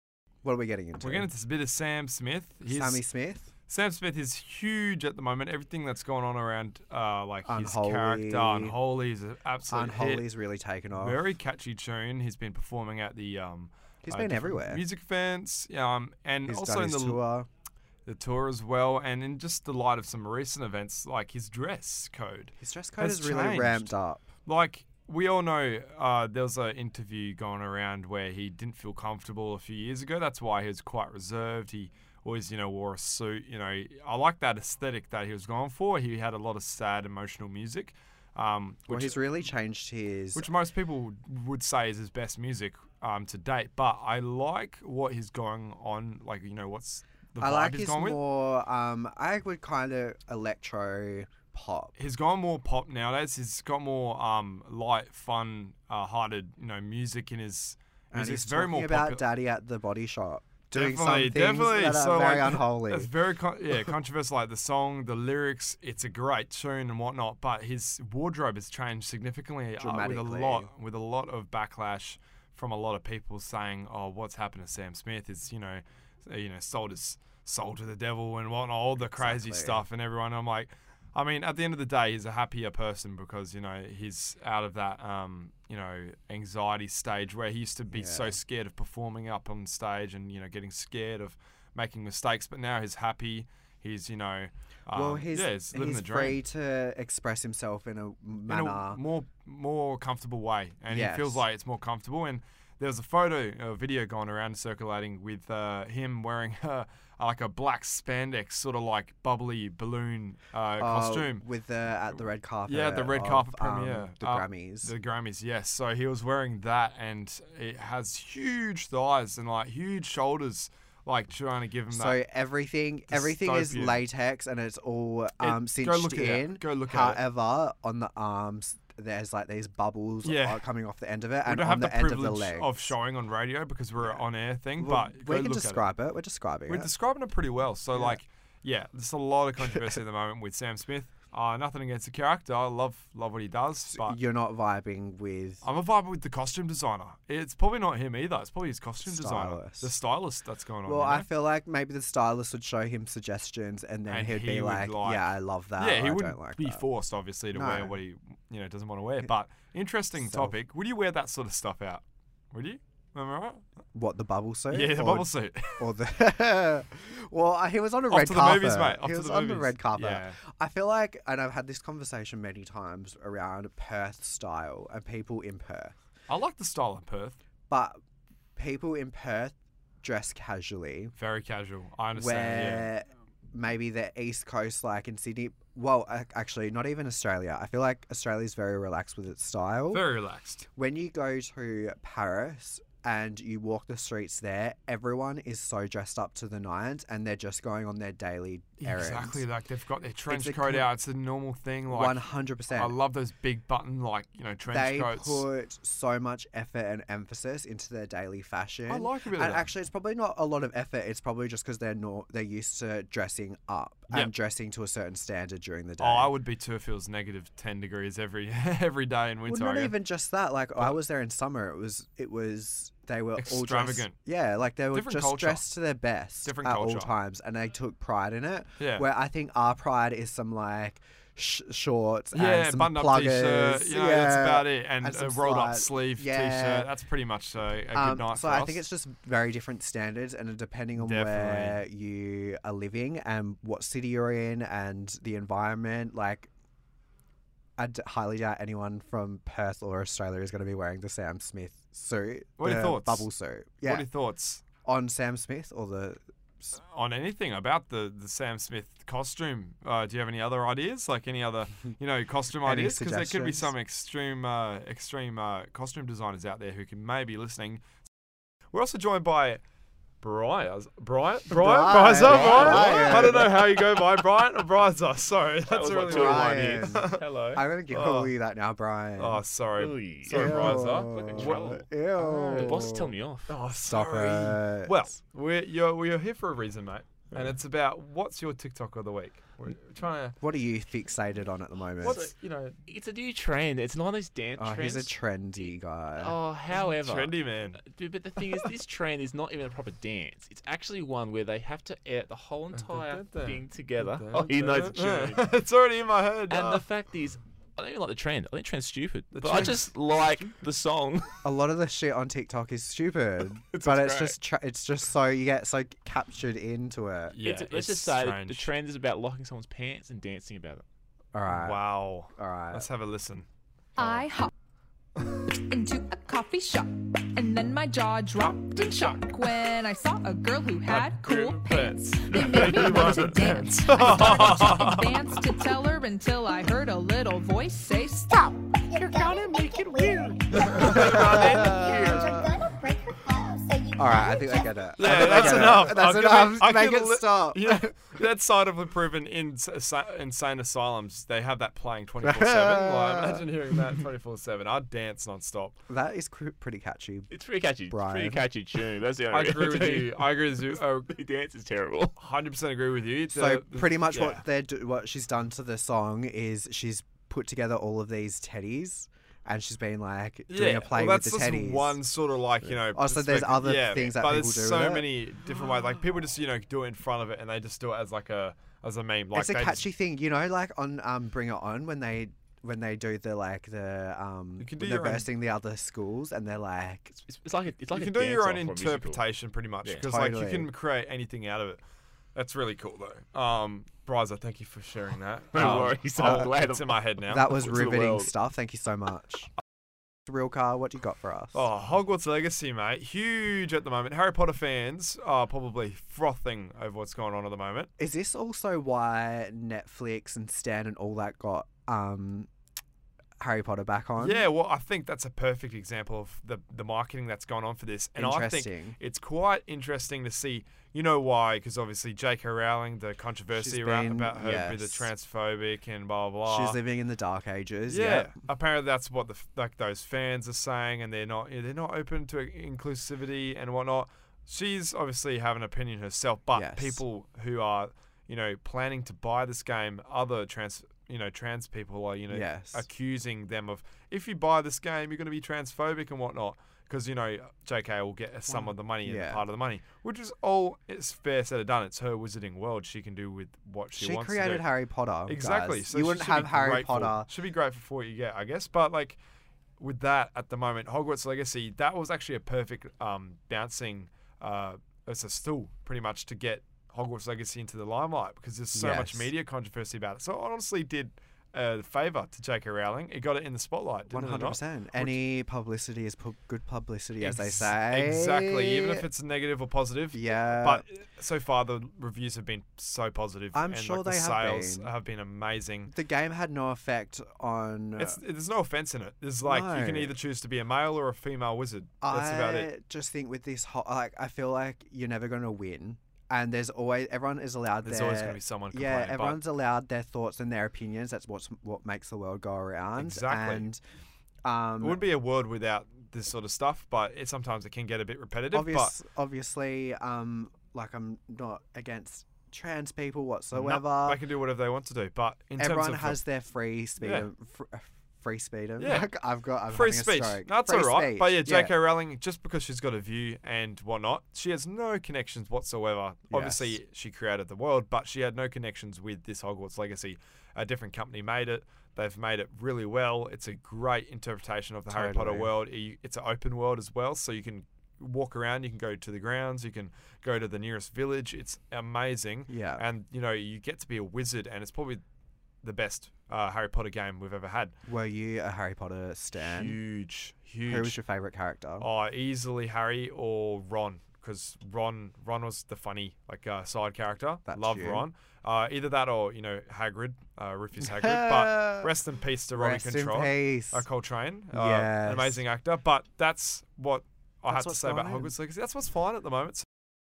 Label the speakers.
Speaker 1: What are we getting into?
Speaker 2: We're getting into a bit of Sam Smith. His-
Speaker 1: Sammy Smith.
Speaker 2: Sam Smith is huge at the moment. Everything that's going on around, uh, like
Speaker 1: Unholy.
Speaker 2: his character, Unholy is an absolute hit.
Speaker 1: Unholy's really taken off.
Speaker 2: Very catchy tune. He's been performing at the. Um,
Speaker 1: He's
Speaker 2: uh,
Speaker 1: been
Speaker 2: different
Speaker 1: everywhere.
Speaker 2: Music events, um, and
Speaker 1: He's
Speaker 2: also
Speaker 1: done
Speaker 2: in
Speaker 1: his
Speaker 2: the
Speaker 1: tour.
Speaker 2: the tour as well, and in just the light of some recent events, like his dress code.
Speaker 1: His dress code
Speaker 2: has
Speaker 1: is really
Speaker 2: changed.
Speaker 1: ramped up.
Speaker 2: Like we all know, uh, there was an interview going around where he didn't feel comfortable a few years ago. That's why he was quite reserved. He always, you know, wore a suit. You know, I like that aesthetic that he was going for. He had a lot of sad, emotional music, um,
Speaker 1: Well,
Speaker 2: which
Speaker 1: he's really changed his
Speaker 2: which most people would say is his best music um, to date. But I like what he's going on. Like you know, what's the
Speaker 1: I
Speaker 2: vibe
Speaker 1: like
Speaker 2: he's
Speaker 1: his
Speaker 2: going with.
Speaker 1: more. Um, I would kind of electro pop.
Speaker 2: he's gone more pop nowadays. He's got more um, light, fun, uh, hearted, you know, music in his
Speaker 1: And
Speaker 2: music.
Speaker 1: he's
Speaker 2: It's very
Speaker 1: talking
Speaker 2: more
Speaker 1: about
Speaker 2: popular.
Speaker 1: Daddy at the Body Shop doing some
Speaker 2: definitely,
Speaker 1: things
Speaker 2: definitely.
Speaker 1: that are
Speaker 2: so
Speaker 1: very
Speaker 2: like, It's
Speaker 1: unholy.
Speaker 2: very con- yeah controversial. Like the song, the lyrics, it's a great tune and whatnot. But his wardrobe has changed significantly uh, with a
Speaker 1: Dramatically.
Speaker 2: lot with a lot of backlash from a lot of people saying, "Oh, what's happened to Sam Smith? Is you know, uh, you know, sold his soul to the devil and whatnot, all the crazy
Speaker 1: Exactly.
Speaker 2: stuff." And everyone, I'm like. I mean, at the end of the day, he's a happier person because you know he's out of that um, you know anxiety stage where he used to be so scared of performing up on stage and you know getting scared of making mistakes. But now he's happy. He's you know um,
Speaker 1: well, he's
Speaker 2: yeah, he's living
Speaker 1: he's
Speaker 2: the
Speaker 1: free
Speaker 2: dream
Speaker 1: to express himself in a
Speaker 2: in
Speaker 1: manner.
Speaker 2: a more more comfortable way, and he feels
Speaker 1: Yes.
Speaker 2: like it's more comfortable. And there was a photo, a video going around circulating with uh, him wearing uh, like a black spandex, sort of like bubbly balloon uh, costume.
Speaker 1: with the at the red carpet.
Speaker 2: Yeah, the red
Speaker 1: Oh, of,
Speaker 2: carpet
Speaker 1: um,
Speaker 2: premiere,
Speaker 1: the
Speaker 2: Uh,
Speaker 1: Grammys.
Speaker 2: the Grammys, yes. So he was wearing that, and it has huge thighs and like huge shoulders, like trying to give him
Speaker 1: so
Speaker 2: that.
Speaker 1: everything, everything is
Speaker 2: dystopian.
Speaker 1: latex and it's all um, cinched
Speaker 2: go look at it.
Speaker 1: in.
Speaker 2: Go look at it.
Speaker 1: However, on the arms, there's like these bubbles
Speaker 2: Yeah.
Speaker 1: uh, coming off the end of it,
Speaker 2: We
Speaker 1: and
Speaker 2: don't
Speaker 1: on
Speaker 2: have
Speaker 1: the,
Speaker 2: the
Speaker 1: end of the
Speaker 2: privilege
Speaker 1: legs.
Speaker 2: of showing on radio because we're an on-air thing,
Speaker 1: Well,
Speaker 2: but
Speaker 1: we
Speaker 2: go
Speaker 1: can
Speaker 2: look at it.
Speaker 1: describe it. We're describing
Speaker 2: We're
Speaker 1: it.
Speaker 2: describing it pretty well. So like, yeah, there's a lot of controversy at the moment with Sam Smith. Uh, nothing against the character. I love love what he does, but
Speaker 1: You're not vibing with.
Speaker 2: I'm a vibe with the costume designer. It's probably not him either. It's probably his costume designer, the
Speaker 1: Stylist.
Speaker 2: stylist that's going on.
Speaker 1: Well,
Speaker 2: you
Speaker 1: I
Speaker 2: know?
Speaker 1: feel like maybe the stylist would show him suggestions, and then
Speaker 2: And
Speaker 1: he'd
Speaker 2: he
Speaker 1: be
Speaker 2: would
Speaker 1: like,
Speaker 2: like-
Speaker 1: "Yeah, I love that."
Speaker 2: yeah,
Speaker 1: or
Speaker 2: he
Speaker 1: I
Speaker 2: wouldn't
Speaker 1: don't like
Speaker 2: be
Speaker 1: that."
Speaker 2: forced obviously to wear
Speaker 1: No.
Speaker 2: what he you know doesn't want to wear. But interesting
Speaker 1: Self.
Speaker 2: topic. Would you wear that sort of stuff out? Would you? Am I right?
Speaker 1: What the bubble suit?
Speaker 2: Yeah, the
Speaker 1: or,
Speaker 2: bubble suit.
Speaker 1: or the. well, I- he was on a
Speaker 2: Off
Speaker 1: red
Speaker 2: to the
Speaker 1: carpet.
Speaker 2: movies, mate. Off
Speaker 1: he
Speaker 2: to
Speaker 1: was
Speaker 2: the
Speaker 1: on the
Speaker 2: movies.
Speaker 1: red carpet.
Speaker 2: Yeah.
Speaker 1: I feel like, and I've had this conversation many times around Perth style and people in Perth,
Speaker 2: I like the style of Perth.
Speaker 1: but people in Perth dress casually,
Speaker 2: Very casual. I understand. yeah.
Speaker 1: where maybe the East Coast, like in Sydney. Well, ac- actually, not even Australia. I feel like Australia's very relaxed with its style.
Speaker 2: Very relaxed.
Speaker 1: when you go to Paris and you walk the streets there, everyone is so dressed up to the nines and they're just going on their daily errands.
Speaker 2: Exactly. Like they've got their trench
Speaker 1: a
Speaker 2: coat
Speaker 1: co-
Speaker 2: out. It's a normal thing. Like
Speaker 1: One hundred
Speaker 2: I
Speaker 1: percent.
Speaker 2: love those big button like you know trench
Speaker 1: They
Speaker 2: coats.
Speaker 1: put so much effort and emphasis into their daily fashion.
Speaker 2: I like a bit of
Speaker 1: And
Speaker 2: that.
Speaker 1: actually, it's probably not a lot of effort. It's probably just because they're not they're used to dressing up
Speaker 2: Yep.
Speaker 1: and dressing to a certain standard during the day.
Speaker 2: oh, I would be too if it was negative ten degrees every every day in
Speaker 1: Well,
Speaker 2: winter.
Speaker 1: not
Speaker 2: I guess.
Speaker 1: even just that. Like I was there in summer. It was it was they were all dressed,
Speaker 2: Extravagant.
Speaker 1: Yeah, like they were
Speaker 2: Different
Speaker 1: just
Speaker 2: culture.
Speaker 1: dressed to their best
Speaker 2: Different
Speaker 1: at
Speaker 2: culture.
Speaker 1: all times, and they took pride in it.
Speaker 2: Yeah.
Speaker 1: Where I think our pride is some like sh- shorts
Speaker 2: yeah,
Speaker 1: and some
Speaker 2: button up
Speaker 1: pluggers.
Speaker 2: t-shirt. You know,
Speaker 1: yeah,
Speaker 2: that's about it. And,
Speaker 1: and
Speaker 2: a
Speaker 1: some
Speaker 2: rolled up
Speaker 1: slides.
Speaker 2: sleeve
Speaker 1: Yeah.
Speaker 2: t-shirt. That's pretty much uh, a good
Speaker 1: Um,
Speaker 2: night
Speaker 1: so
Speaker 2: for
Speaker 1: I
Speaker 2: us.
Speaker 1: think it's just very different standards, and depending on where
Speaker 2: Definitely.
Speaker 1: you are living and what city you're in and the environment, like. I d- highly doubt anyone from Perth or Australia is going to be wearing the Sam Smith suit.
Speaker 2: What are your
Speaker 1: the
Speaker 2: thoughts?
Speaker 1: Bubble suit. Yeah.
Speaker 2: What are your thoughts
Speaker 1: on Sam Smith or the.
Speaker 2: on anything about the, the Sam Smith costume? Uh, do you have any other ideas? Like any other you know costume
Speaker 1: Any
Speaker 2: ideas? Because there could be
Speaker 1: suggestions?
Speaker 2: some extreme uh, extreme uh, costume designers out there who can maybe listening. We're also joined by. Bryars, Bryant, Bryant,
Speaker 1: Bryant.
Speaker 2: Bryzer, Bryant.
Speaker 1: Bryant.
Speaker 2: I don't know how you go by Bryant or Bryzer. Sorry, that's
Speaker 3: was
Speaker 2: a
Speaker 3: like
Speaker 2: really
Speaker 3: two in
Speaker 2: long
Speaker 3: one
Speaker 2: idea.
Speaker 1: Bryant.
Speaker 3: Hello.
Speaker 1: I'm going to give
Speaker 2: Oh.
Speaker 1: you that now, Brian.
Speaker 2: Oh, sorry,
Speaker 3: Ooh.
Speaker 2: sorry,
Speaker 3: Ew.
Speaker 2: Bryzer.
Speaker 3: Look at
Speaker 2: What-
Speaker 3: trouble.
Speaker 1: Ew.
Speaker 3: the boss is telling me off.
Speaker 2: Oh,
Speaker 1: Stop
Speaker 2: sorry.
Speaker 1: it.
Speaker 2: Well, we're you're, we're here for a reason, mate, and it's about what's your TikTok of the week. We're
Speaker 3: Mm.
Speaker 2: trying to.
Speaker 1: What are you fixated on at the moment?
Speaker 2: What's you know
Speaker 3: It's a new trend. It's not those dance
Speaker 1: oh,
Speaker 3: trends.
Speaker 1: he's a trendy guy.
Speaker 3: oh, however.
Speaker 2: trendy man?
Speaker 3: Dude, But the thing is, this trend is not even a proper dance. It's actually one where they have to air the
Speaker 2: Oh,
Speaker 3: whole entire
Speaker 2: dun,
Speaker 3: thing together.
Speaker 2: dun,
Speaker 3: Oh, he
Speaker 2: dun,
Speaker 3: knows the
Speaker 2: dun.
Speaker 3: tune.
Speaker 2: it's already in my head.
Speaker 3: And
Speaker 2: uh,
Speaker 3: the fact is, I don't even like the trend. I think trend's stupid. But I
Speaker 2: trend's
Speaker 3: just like the song.
Speaker 1: A lot of the shit on TikTok is stupid, but it's just tra- it's just so you get so captured into it.
Speaker 2: yeah,
Speaker 3: It's- let's
Speaker 2: it's
Speaker 3: just say that
Speaker 2: strange.
Speaker 3: the trend is about locking someone's pants and dancing about it.
Speaker 1: All right,
Speaker 2: Wow.
Speaker 1: all right.
Speaker 2: Let's have a listen.
Speaker 4: I hopped into a coffee shop and then my jaw dropped in shock when I saw a girl who had cool pants. They made me want to dance. I started to advance to tell her until I heard a little voice say, "Stop!
Speaker 5: You're gonna make it weird. You're gonna break her balls. So you
Speaker 1: all right, I think I get it. I
Speaker 2: Yeah,
Speaker 1: think I
Speaker 2: that's
Speaker 1: get it.
Speaker 2: enough.
Speaker 1: That's
Speaker 2: I could-
Speaker 1: enough.
Speaker 2: I
Speaker 1: Make
Speaker 2: could
Speaker 1: it
Speaker 2: li-
Speaker 1: stop.
Speaker 2: Yeah, that side of improvement in s- asi- insane asylums, they have that playing 24 7. Like, imagine hearing that 24 7. I'd dance non stop.
Speaker 1: That is cr- pretty catchy.
Speaker 3: It's pretty catchy. It's pretty
Speaker 1: Brian.
Speaker 3: catchy tune. That's the
Speaker 2: I
Speaker 3: only
Speaker 2: agree with you. I agree with you. Oh,
Speaker 3: The dance is terrible.
Speaker 2: 100% agree with you.
Speaker 1: So
Speaker 2: The- the-
Speaker 1: pretty much
Speaker 2: yeah.
Speaker 1: what they're do- what she's done to the song is she's put together all of these teddies and she's been like doing a play
Speaker 2: well,
Speaker 1: with
Speaker 2: that's
Speaker 1: the
Speaker 2: just
Speaker 1: teddies.
Speaker 2: one sort of like you know.
Speaker 1: Oh, so there's
Speaker 2: perspective.
Speaker 1: other
Speaker 2: yeah,
Speaker 1: things that
Speaker 2: but
Speaker 1: people
Speaker 2: there's
Speaker 1: do
Speaker 2: so
Speaker 1: with it?
Speaker 2: many different ways. Like people just you know do it in front of it, and they just do it as like a as a meme. Like
Speaker 1: it's a
Speaker 2: they
Speaker 1: catchy thing, you know, like on um, Bring It On when they when they do the like the um
Speaker 2: You can
Speaker 1: when
Speaker 2: do
Speaker 1: they're
Speaker 2: your own-
Speaker 1: versing the other schools and they're like
Speaker 3: It's, it's, it's like a, it's
Speaker 2: Just,
Speaker 3: like
Speaker 2: you
Speaker 3: a
Speaker 2: can do your own
Speaker 3: dance-off or a musical.
Speaker 2: interpretation pretty much
Speaker 3: Yeah.
Speaker 2: because like
Speaker 1: Totally.
Speaker 2: you can create anything out of it. That's really cool though. Um, Bryza, thank you for sharing that.
Speaker 3: No
Speaker 2: um,
Speaker 3: worries, I'm
Speaker 2: I'll-
Speaker 3: glad
Speaker 2: it's
Speaker 3: I'm-
Speaker 2: in my head now.
Speaker 1: that was
Speaker 3: to the
Speaker 1: riveting
Speaker 3: world.
Speaker 1: stuff. Thank you so much. real car. What do you got for us?
Speaker 2: Oh, Hogwarts Legacy, mate. Huge at the moment. Harry Potter fans are probably frothing over what's going on at the moment.
Speaker 1: Is this also why Netflix and Stan and all that got um, Harry Potter back on?
Speaker 2: Yeah, well, I think that's a perfect example of the, the marketing that's gone on for this. And I think
Speaker 1: Interesting.
Speaker 2: it's quite interesting to see, you know, why? Because obviously, J.K. Rowling, the controversy
Speaker 1: She's
Speaker 2: around
Speaker 1: been-
Speaker 2: about her being
Speaker 1: yes.
Speaker 2: transphobic and blah, blah, blah.
Speaker 1: She's living in the dark ages.
Speaker 2: yeah,
Speaker 1: Yeah.
Speaker 2: apparently that's what the f- like those fans are saying, and they're not they're not open to inclusivity and whatnot. She's obviously have an opinion herself, but
Speaker 1: Yes.
Speaker 2: people who are you know planning to buy this game, other trans you know trans people are you know
Speaker 1: Yes.
Speaker 2: accusing them of if you buy this game, you're going to be transphobic and whatnot. Because you know, J.K. will get some of the money and
Speaker 1: Mm. Yeah.
Speaker 2: part of the money, which is all it's fair said and done. It's her wizarding world; she can do with what she,
Speaker 1: She,
Speaker 2: wants. to
Speaker 1: created
Speaker 2: do.
Speaker 1: Harry Potter.
Speaker 2: Exactly.
Speaker 1: guys.
Speaker 2: So
Speaker 1: you
Speaker 2: she
Speaker 1: wouldn't
Speaker 2: should be
Speaker 1: have Harry
Speaker 2: grateful-
Speaker 1: Potter.
Speaker 2: Should be grateful for what you get, I guess. But like with that at the moment, Hogwarts Legacy, that was actually a perfect um, bouncing. Uh, it's a stool, pretty much, to get Hogwarts Legacy into the limelight because there's so much
Speaker 1: Yes.
Speaker 2: media controversy about it. So it honestly, did a favour to J.K. Rowling. It got it in the spotlight.
Speaker 1: One
Speaker 2: didn't it not?
Speaker 1: hundred percent. Any publicity is pu- good publicity, as they
Speaker 2: Ex-
Speaker 1: say.
Speaker 2: Exactly. Even if it's negative or positive.
Speaker 1: Yeah.
Speaker 2: But so far, the reviews have been so positive.
Speaker 1: I'm
Speaker 2: and
Speaker 1: sure
Speaker 2: like, the
Speaker 1: they have
Speaker 2: sales
Speaker 1: been.
Speaker 2: have been amazing.
Speaker 1: the game had no effect on.
Speaker 2: It's, there's no offense in it. There's like you can
Speaker 1: No.
Speaker 2: either choose to be a male or a female wizard. That's
Speaker 1: I
Speaker 2: about it.
Speaker 1: just think with this hot, like, I feel like you're never going to win. And there's always, everyone is allowed
Speaker 2: There's
Speaker 1: their.
Speaker 2: always going to be someone complaining.
Speaker 1: Yeah,
Speaker 2: but
Speaker 1: everyone's allowed their thoughts and their opinions. That's what's what makes the world go around.
Speaker 2: Exactly.
Speaker 1: And
Speaker 2: it
Speaker 1: um,
Speaker 2: would be a world without this sort of stuff. But it sometimes it can get a bit repetitive.
Speaker 1: obvious, obviously, um, like I'm not against trans people
Speaker 2: but no,
Speaker 1: whatsoever.
Speaker 2: they can do whatever they want to do. But in
Speaker 1: everyone
Speaker 2: terms of
Speaker 1: has their free speedom. fr- uh Free speedom.
Speaker 2: Yeah.
Speaker 1: I've got. I'm
Speaker 2: free
Speaker 1: having a
Speaker 2: speech,
Speaker 1: stroke.
Speaker 2: that's
Speaker 1: Free
Speaker 2: all right. But yeah,
Speaker 1: speech,
Speaker 2: J.K. Rowling, just because she's got a view and whatnot, she has no connections whatsoever. Obviously,
Speaker 1: Yes.
Speaker 2: she created the world, but she had no connections with this Hogwarts legacy. A different company made it. They've made it really well. It's a great interpretation of the Harry Potter
Speaker 1: Totally.
Speaker 2: world. You- It's an open world as well, so you can walk around. You can go to the grounds. You can go to the nearest village. It's amazing.
Speaker 1: Yeah.
Speaker 2: And you know, you get to be a wizard, and it's probably the best uh, Harry Potter game we've ever had.
Speaker 1: Were you a Harry Potter stan?
Speaker 2: Huge, huge.
Speaker 1: Who was your favorite character?
Speaker 2: Oh, easily Harry or Ron, because Ron Ron was the funny like uh, side character.
Speaker 1: That's
Speaker 2: Love
Speaker 1: you.
Speaker 2: Ron. Uh, either that or you know Hagrid, uh, Rufus Hagrid. but rest in peace to Ronnie
Speaker 1: Rest in
Speaker 2: Control,
Speaker 1: peace.
Speaker 2: uh, Coltrane. Uh,
Speaker 1: Yes.
Speaker 2: an amazing actor. But that's what I
Speaker 1: That's
Speaker 2: have to
Speaker 1: what's
Speaker 2: say about
Speaker 1: going on.
Speaker 2: Hogwarts Legacy. That's what's fine at the moment. So